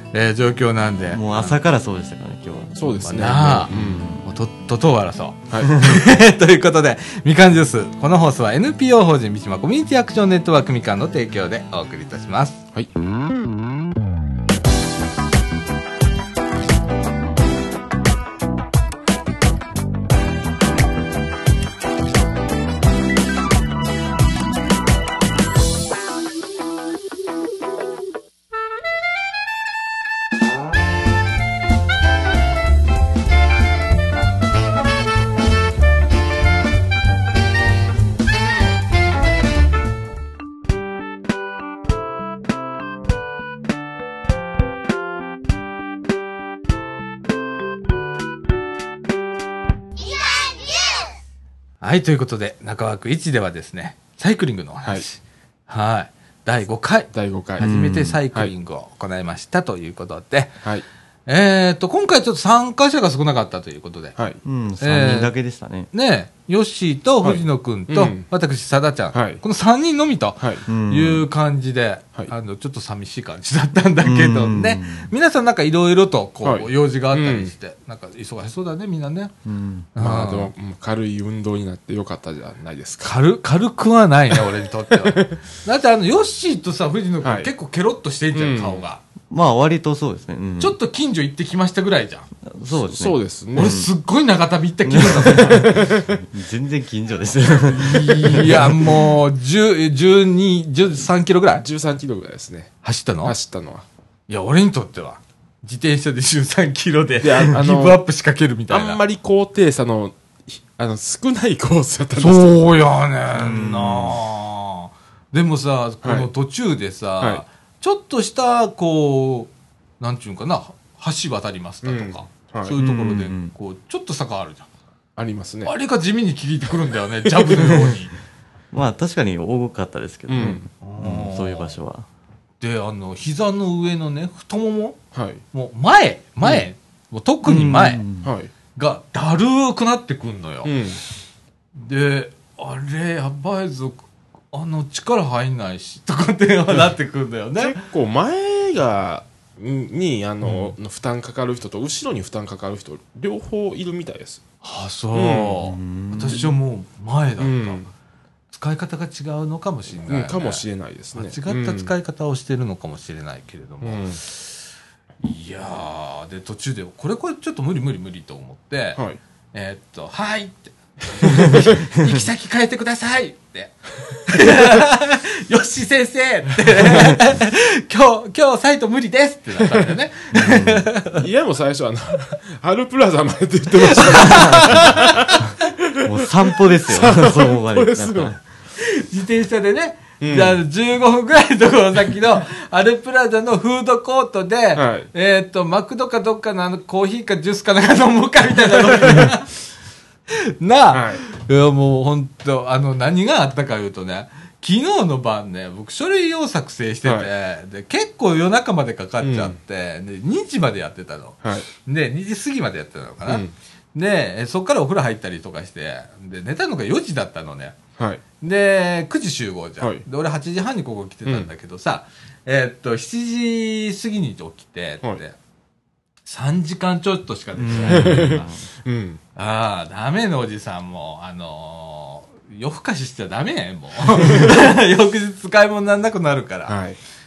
えー状況なんで。んもう朝からそうでしたからね、今日は。そうですね。まあなあうん。もうとっとと終わらそう。 はい。ということで、みかんジュース、この放送は NPO 法人三島コミュニティアクションネットワークみかんの提供でお送りいたします。はい。はい、ということで、中枠1ではですね、サイクリングのお話。はい。第5回、第5回。初めてサイクリングを行いましたということで、はい。えっ、と、今回ちょっと参加者が少なかったということで、はい。うん、3人だけでしたね。ねえ、ヨッシーと藤野くんと、はいうん私、さだちゃん、はいこの3人のみと、はい。うんいう感じで、はいあのちょっと寂しい感じだったんだけどね、皆さんなんかいろいろとこう、はい用事があったりして、なんか忙しそうだね、みんなね。うん。まうあんでも、うん軽い運動になってよかったじゃないですか。軽軽くはないね、俺にとっては。だってあの、ヨッシーとさ、藤野君、はい結構ケロッとしてんじゃん、うん顔が。まあ、割とそうですね。うんちょっと近所行ってきましたぐらいじゃん。そうですね。そうですね俺。すっごい長旅行った気分だった全然近所ですよ。 もん。いや、もう、10 12、13キロぐらい13キロぐらいですね。走ったの走ったのは。いや、俺にとっては。自転車で13キロで、ギブやアあのップ仕掛けるみたいな。あんまり高低差の、ひあの、少ないコースだったんですけど。そうやねんなでもさこの途中でさ、はいちょっとしたこうなんちゅうんかな橋渡りますだとか、うんはいそういうところでうんうんうんこうちょっと坂あるじゃん、ありますね。あれが地味に効いてくるんだよねジャブのようにまあ、確かに多かったですけどうねん。うんそういう場所は。であの膝の上のね太ももはい。もう前前、もう特に前うんはい。がだるーくなってくんのよ、うん。であれやばいぞあの力入んないしとかってなってくんだよね結構前が、んに、あの、負担かかる人と、後ろに負担かかる人、両方いるみたいです。あそう、ん私はもう前だった、うん使い方が違うのかもしれない、うんかもしれないですね。間違ったい。使い方をしてるのかもしれないけれどうも、ん。いやーで途中でこれこれちょっと無理無理無理と思って、はい。えーっと「はい」って 行き先変えてください って。 よっしー先生って。 今日、今日サイト無理ですってなったんだよね。 家も最初はな、ハルプラザまでって言ってましたもう散歩ですよ。そこまで。これすごいなんか自転車でね、じゃあ15分ぐらいのところの先 のアルプラザのフードコートで、はいえっ、と、マクドかどっかのあのコーヒーかジュースかなんか飲もうかみたいな のなあ、はいい、やもう本当あの何があったかいうとね、昨日の晩ね、僕書類を作成してて、はで結構夜中までかかっちゃって、で2時までやってたの。はい。で、2時過ぎまでやってたのかな。うんで、そっからお風呂入ったりとかして、で、寝たのが4時だったのね。はい。で9時集合じゃん、はいで俺8時半にここ来てたんだけどさ、えーっと7時過ぎに起きてって、はい3時間ちょっとしか寝てない、 うん。ああダメのおじさんもあのー夜更かししちゃダメもう 翌日使い物にならなくなるから、はい。